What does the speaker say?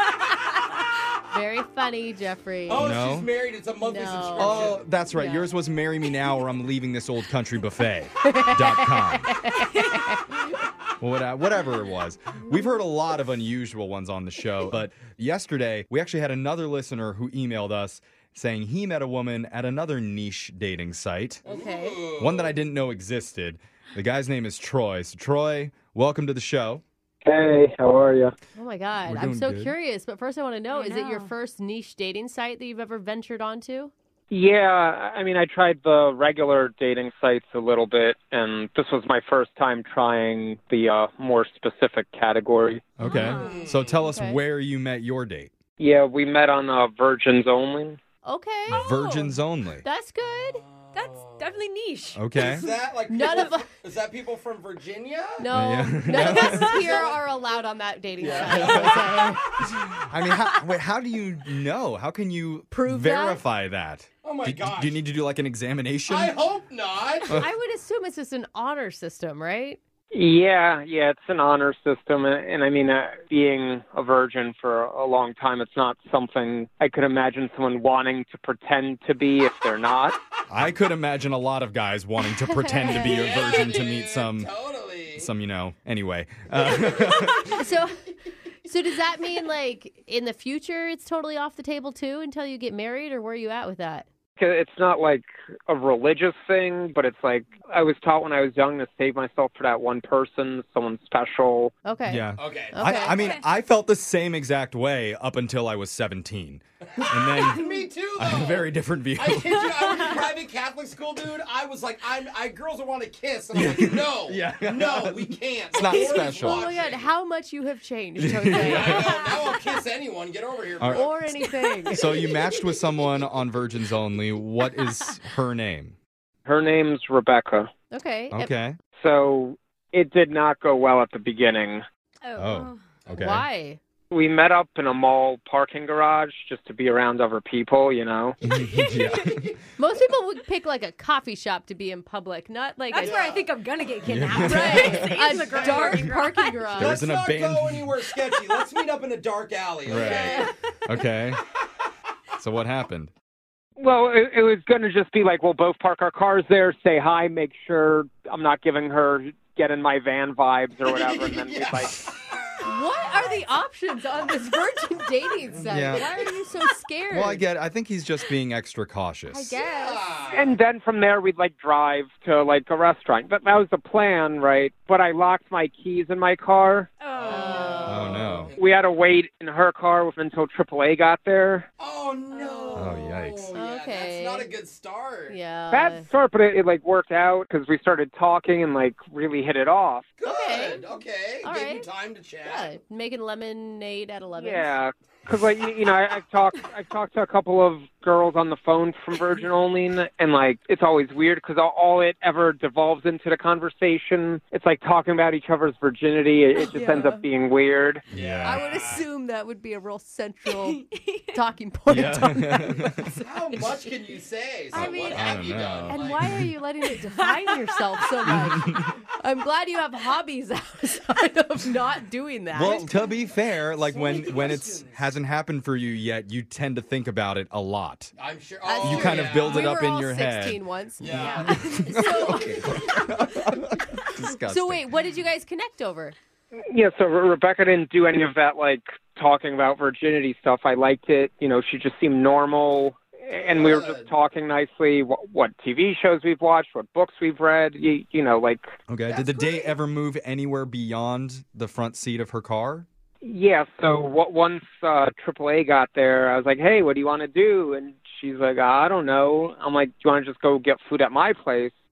Very funny, Jeffrey. oh, No. she's married. It's a monthly No. oh, subscription. that's right. Yeah. Yours was Marry Me Now or I'm Leaving This Old Country Buffet.com. uh, Whatever it was. We've heard a lot of unusual ones on the show, but yesterday we actually had another listener who emailed us saying he met a woman at another niche dating site. Okay. Ooh. One that I didn't know existed. The guy's name is Troy. So, Troy, welcome to the show. Hey, how are you? Oh my God. We're I'm doing so good. curious. But first, I want to know I is it your know. first niche dating site that you've ever ventured onto? Yeah, I I mean, I tried the regular dating sites a little bit, and this was my first time trying the uh, more specific category. Okay. So, tell us Okay. where you met your date. Yeah, we met on uh, Virgins Only. Okay. Oh, Virgins only. That's good. That's definitely niche. Okay. Is that like None people- of- Is that people from Virginia? No, Yeah. none of us here are allowed on that dating site. okay? I mean, how, wait, how do you know? How can you Prove that? verify that? Oh my do, gosh. do you need to do like an examination? I hope not. I would assume it's just an honor system, right? Yeah, yeah, it's an honor system, and, and I mean, uh, being a virgin for a long time, it's not something I could imagine someone wanting to pretend to be if they're not. I could imagine a lot of guys wanting to pretend to be a Yeah, virgin to dude, meet some, Totally. some you know. Anyway, uh, So, so does that mean like in the future it's totally off the table too until you get married, or where are you at with that? it's not like a religious thing, but it's like I was taught when I was young to save myself for that one person, someone special. Okay. yeah. Okay. Okay. I, I mean, I felt the same exact way up until I was 17, and then Me too. I had though. a very different view. I kid you, I was in private Catholic school, dude. I was like, I'm, I girls will want to kiss, and I'm like, no, Yeah. no, we can't. It's not special. Oh my god, how much you have changed, Jose. I know. Now I'll kiss anyone. Get over here. All right. bro. or anything. So you matched with someone on Virgins Only. What is her name? Her name's Rebecca. Okay. Okay. So it did not go well at the beginning. Oh. Okay. Why? We met up in a mall parking garage just to be around other people, you know. yeah. Most people would pick like a coffee shop to be in public, not like That's a, where I think I'm gonna get kidnapped. right, In the a garage. dark parking garage. There Let's was an not go abandoned- anywhere sketchy. Let's meet up in a dark alley. Okay. Okay. So what happened? Well, it, it was going to just be like, we'll both park our cars there, say hi, make sure I'm not giving her get in my van vibes or whatever, and then Yeah. we'd like What are the options on this virgin dating site? Yeah. Why are you so scared? Well, I get. I think he's just being extra cautious. I guess. Ah. and then from there we'd like drive to like a restaurant. But that was the plan, right? But I locked my keys in my car. Oh. Oh no. We had to wait in her car until AAA got there. Oh no. Oh, yikes. Yeah, Okay. That's not a good start. Yeah. Bad start, but it, it like worked out because we started talking and like really hit it off. Good. Okay. All Gave you right. time to chat. Yeah, making lemonade out of lemons. Yeah, because like you, you know, I, I've talked I've talked to a couple of girls on the phone from Virgin Only, and- and like it's always weird because all, all it ever devolves into the conversation. It's like talking about each other's virginity. It, it just ends up being weird. I Yeah. would assume that would be a real central talking point. on that. Yeah. How much can you say? So I what mean, have I you don't know. done? And Like- why are you letting it define yourself so much? I'm glad you have hobbies outside of not doing that. well, to be fair, like when many when it's questions. hasn't happened for you yet, you tend to think about it a lot. I'm sure. That's Oh, You kind of yeah. build it we up were in all your 16 head. once. Yeah. So, Disgusting. so wait, what did you guys connect over? Yeah, so Re- Rebecca didn't do any of that like talking about virginity stuff. I liked it. You know, she just seemed normal, and we were Good. just talking nicely. What, what TV shows we've watched, what books we've read. You, you know, like Okay. Did the date ever move anywhere beyond the front seat of her car? yeah. So what, once uh, AAA got there, I was like, "Hey, what do you want to do?" And she's like, "I don't know." I'm like, "Do you want to just go get food at my place?"